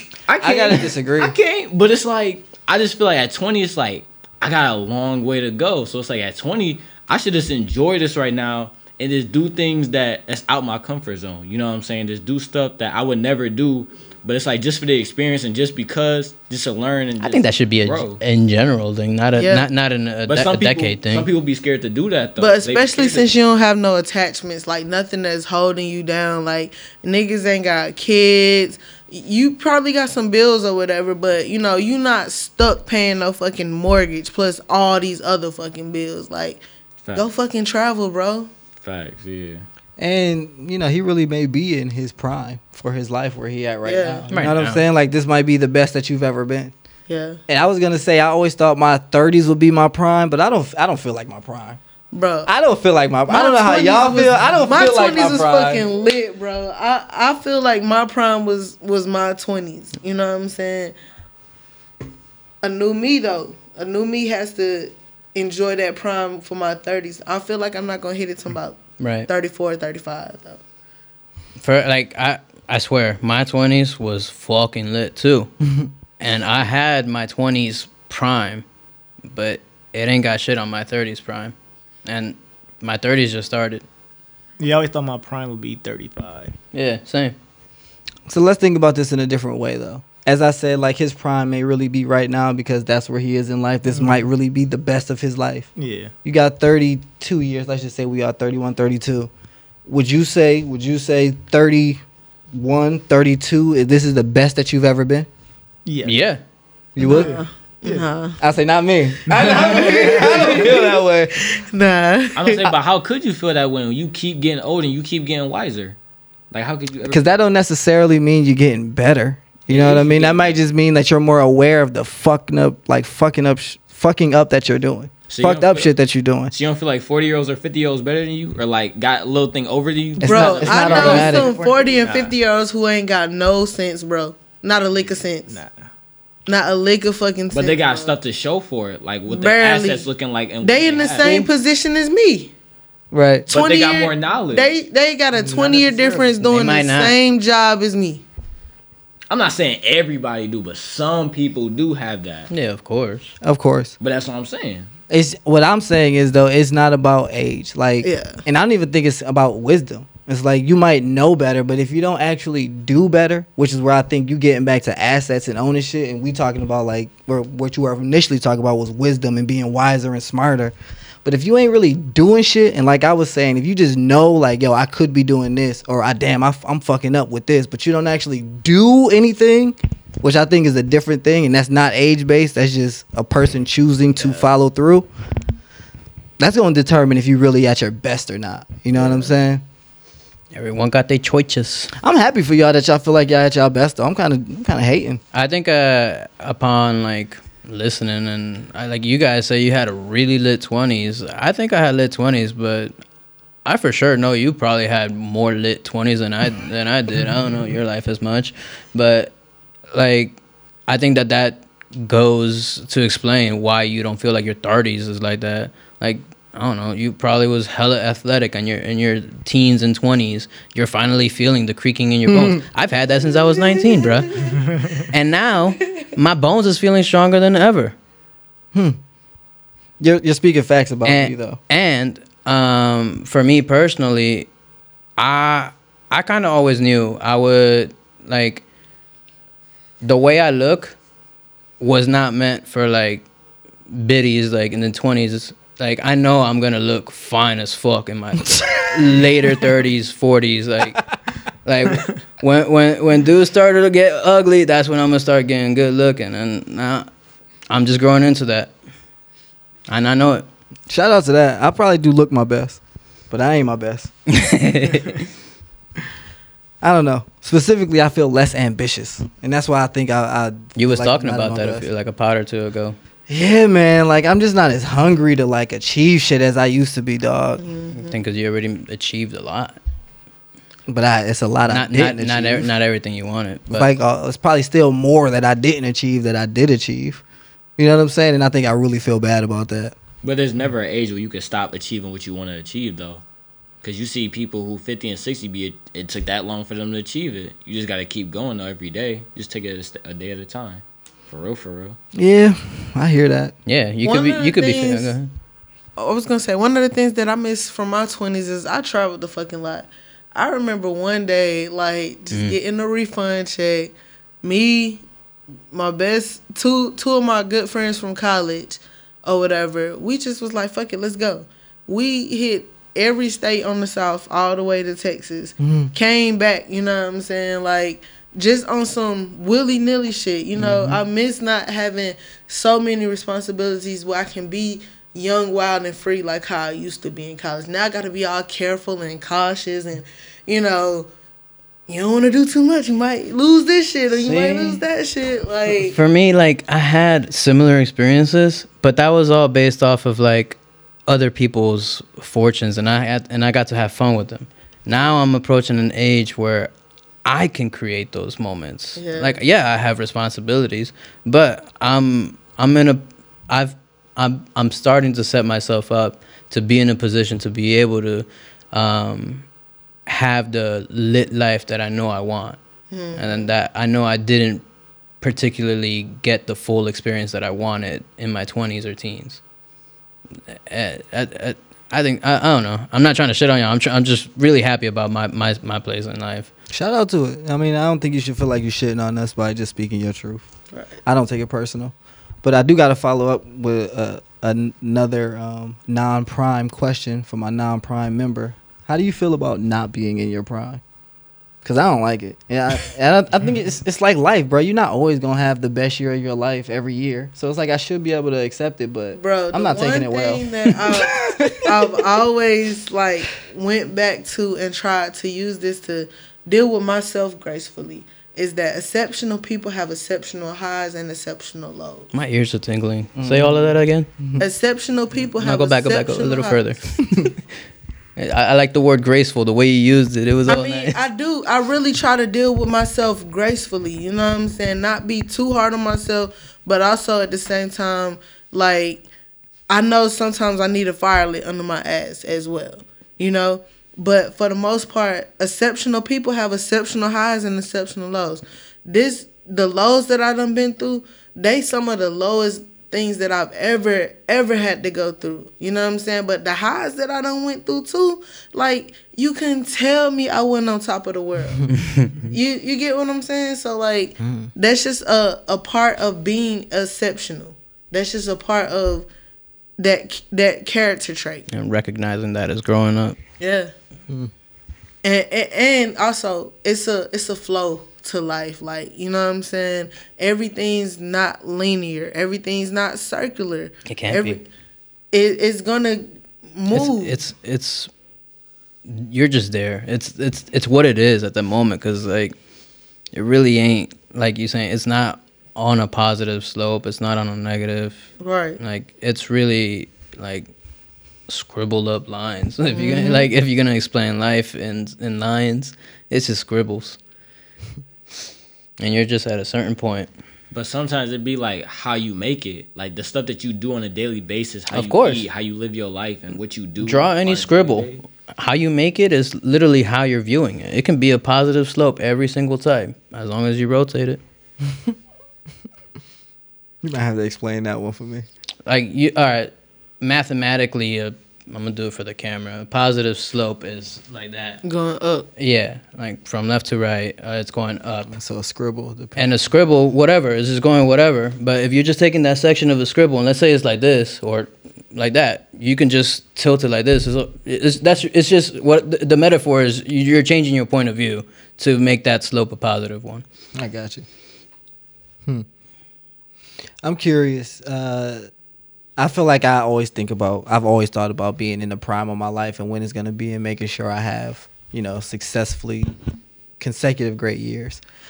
I, can't, I gotta disagree. I can't, but it's like, I just feel like at 20, it's like, I got a long way to go. So it's like at 20, I should just enjoy this right now and just do things that that's out my comfort zone. You know what I'm saying? Just do stuff that I would never do. But it's like just for the experience and just because, just to learn and I think that should be a in general thing, not a Yeah. not not in a, de- some a people, decade thing. some people be scared to do that though. But especially since you don't have no attachments, like nothing that's holding you down. Like niggas ain't got kids. You probably got some bills or whatever, but you know you not stuck paying no fucking mortgage plus all these other fucking bills. Like, go fucking travel, bro. Facts, yeah. And you know, he really may be in his prime for his life where he at right Yeah. now. You Right know what now. I'm saying? Like this might be the best that you've ever been. Yeah, And I was gonna say I always thought my 30s would be my prime, but I don't. I don't feel like my prime. bro. I don't feel like my. I don't know how y'all was- feel. I don't my feel like my was prime. fucking lit, bro. I I feel like my prime was was my twenties. You know what I'm saying? A new me though. A new me has to enjoy that prime for my thirties. I feel like I'm not gonna hit it till about right. 34, 35 though. For like I I swear, my twenties was fucking lit too. and I had my twenties prime, but it ain't got shit on my thirties prime. And my thirties just started. Yeah, I always thought my prime would be 35. Yeah, same. So let's think about this in a different way, though. As I said, like his prime may really be right now because that's where he is in life. This mm-hmm. might really be the best of his life. Yeah. You got 32 years. Let's just say we are 31, 32. Would you say? Would you say 30 31, 32, this is the best that you've ever been? Yeah. Yeah. You would? Uh, nah, I say not me. I, I don't feel that way. nah. I'm gonna say, but how could you feel that way when you keep getting older and you keep getting wiser? Like, how could you ever? Because that don't necessarily mean you're getting better. You know what I mean? That might just mean that you're more aware of the fucking up, like fucking up, sh- fucking up that you're doing. So Fucked don't up feel- shit that you're doing. So you don't feel like 40 year olds or 50 year olds better than you, or like got a little thing over you? It's bro, not- it's I know automatic. some 40 and 50 year olds who ain't got no sense, bro. Not a lick of sense. Nah. Not a lick of fucking sense. But they got bro. stuff to show for it, like what their Barely. assets looking like. And They in the have. same position as me. Right. But they got year- more knowledge. They they got a 20 year difference doing the not. same job as me. I'm not saying everybody do, but some people do have that. Yeah, of course. Of course. But that's what I'm saying. It's what I'm saying is though, it's not about age. Like Yeah. and I don't even think it's about wisdom. It's like you might know better, but if you don't actually do better, which is where I think you getting back to assets and ownership, and we talking about like where what you were initially talking about was wisdom and being wiser and smarter. But if you ain't really doing shit, and like I was saying, if you just know like yo, I could be doing this, or I damn, I, am fucking up with this, but you don't actually do anything, which I think is a different thing, and that's not age based. That's just a person choosing to follow through. That's going to determine if you really at your best or not. You know what I'm saying? Everyone got their choices. I'm happy for y'all that y'all feel like y'all at y'all best. Though I'm kind of, I'm kind of hating. I think uh, upon like listening and I, like you guys say you had a really lit twenties. I think I had lit twenties, but I for sure know you probably had more lit twenties than I than I did. I don't know your life as much, but like I think that that goes to explain why you don't feel like your thirties is like that. Like I don't know, you probably was hella athletic in your in your teens and twenties. You're finally feeling the creaking in your bones. I've had that since I was nineteen, bruh. and now my bones is feeling stronger than ever. You're, you're speaking facts about and, me though. And um, for me personally, I I kind of always knew I would like the way I look was not meant for like biddies like in the twenties. Like I know I'm gonna look fine as fuck in my later thirties, forties. Like like when when when dudes started to get ugly, that's when I'm gonna start getting good looking. And now I'm just growing into that, and I know it. Shout out to that. I probably do look my best, but I ain't my best. I don't know. Specifically, I feel less ambitious, and that's why I think I. I You was like talking I'm not at about that a few, like a pot or two ago. Yeah, man. Like I'm just not as hungry to like achieve shit as I used to be, dog. I think because you already achieved a lot. But I, it's a lot I Not not didn't not, achieve. ev- not everything you wanted, but like uh, it's probably still more that I didn't achieve that I did achieve. You know what I'm saying? And I think I really feel bad about that. But there's never an age where you can stop achieving what you want to achieve, though. Because you see people who 50 and 60 be, it took that long for them to achieve it. You just got to keep going, though, every day. Just take it a, st- a day at a time. For real, for real. Yeah, I hear that. yeah, you One could be you could be. things- Go ahead. I was gonna say one of the things that I miss from my twenties is I traveled the fucking lot. I remember one day like just Mm. getting a refund check. Me, my best two two of my good friends from college or whatever. We just was like, fuck it, let's go. We hit every state on the south all the way to Texas. Mm-hmm. Came back, you know what I'm saying? Like just on some willy nilly shit. You know, mm-hmm. I miss not having so many responsibilities where I can be young, wild, and free like how I used to be in college. Now I got to be all careful and cautious, and you know, you don't want to do too much. You might lose this shit, or you might lose that shit. Like, For me, like I had similar experiences, but that was all based off of like other people's fortunes, and I had and I got to have fun with them. Now I'm approaching an age where I can create those moments. Yeah. Like, yeah, I have responsibilities, but I'm I'm in a I've I'm I'm starting to set myself up to be in a position to be able to um, have the lit life that I know I want, and then that I know I didn't particularly get the full experience that I wanted in my 20s or teens. I, I, I think I, I don't know. I'm not trying to shit on y'all. I'm tr- I'm just really happy about my my my place in life. Shout out to it. I mean, I don't think you should feel like you're shitting on us by just speaking your truth. Right. I don't take it personal, but I do got to follow up with uh, an- another um, non-prime question for my non-prime member. How do you feel about not being in your prime? Cause I don't like it. Yeah, I, and I, I think it's it's like life, bro. You're not always gonna have the best year of your life every year. So it's like I should be able to accept it, but Bro, I'm not taking it well. that I've, I've always like went back to and tried to use this to deal with myself gracefully is that exceptional people have exceptional highs and exceptional lows. My ears are tingling. Mm. Say all of that again. Exceptional people No, have go back, go back a little highs. further. I, I like the word graceful. The way you used it, it was I mean, nice. I do. I really try to deal with myself gracefully. You know what I'm saying? Not be too hard on myself, but also at the same time, like I know sometimes I need a fire lit under my ass as well. You know, but for the most part, exceptional people have exceptional highs and exceptional lows. This the lows that I done been through. They some of the lowest things that I've ever ever had to go through. You know what I'm saying? But the highs that I done went through too, like you can tell me I wasn't on top of the world. you you get what I'm saying? So like hmm. that's just a a part of being exceptional. That's just a part of that that character trait. and recognizing that as growing up. Yeah. Hmm. And, and and also it's a it's a flow to life. Like, you know what I'm saying? Everything's not linear. Everything's not circular. It can't be. It, it's gonna It's, move. it's it's you're just there. It's it's it's what it is at the moment because like it really ain't like you saying. It's not on a positive slope. It's not on a negative. right. Like it's really like scribbled up lines. If you are mm-hmm. like if you're gonna explain life in in lines, it's just scribbles. And you're just at a certain point. But sometimes it'd be like how you make it, like the stuff that you do on a daily basis, how Of you course. eat, how you live your life, and what you do. Draw any scribble. How you make it is literally how you're viewing it. It can be a positive slope every single time, as long as you rotate it. You might have to explain that one for me. Like you, all right, mathematically, uh, I'm gonna do it for the camera. A positive slope is like that. Going up. Yeah, like from left to right, uh, it's going up. So a scribble. dep- And a scribble, whatever, is just going whatever. But if you're just taking that section of a scribble, and let's say it's like this or like that, you can just tilt it like this. It's, it's that's it's just what the, the metaphor is. You're changing your point of view to make that slope a positive one. I got you. Hmm. I'm curious. Uh, I feel like I always think about. I've always thought about being in the prime of my life and when it's gonna be, and making sure I have, you know, successfully consecutive great years.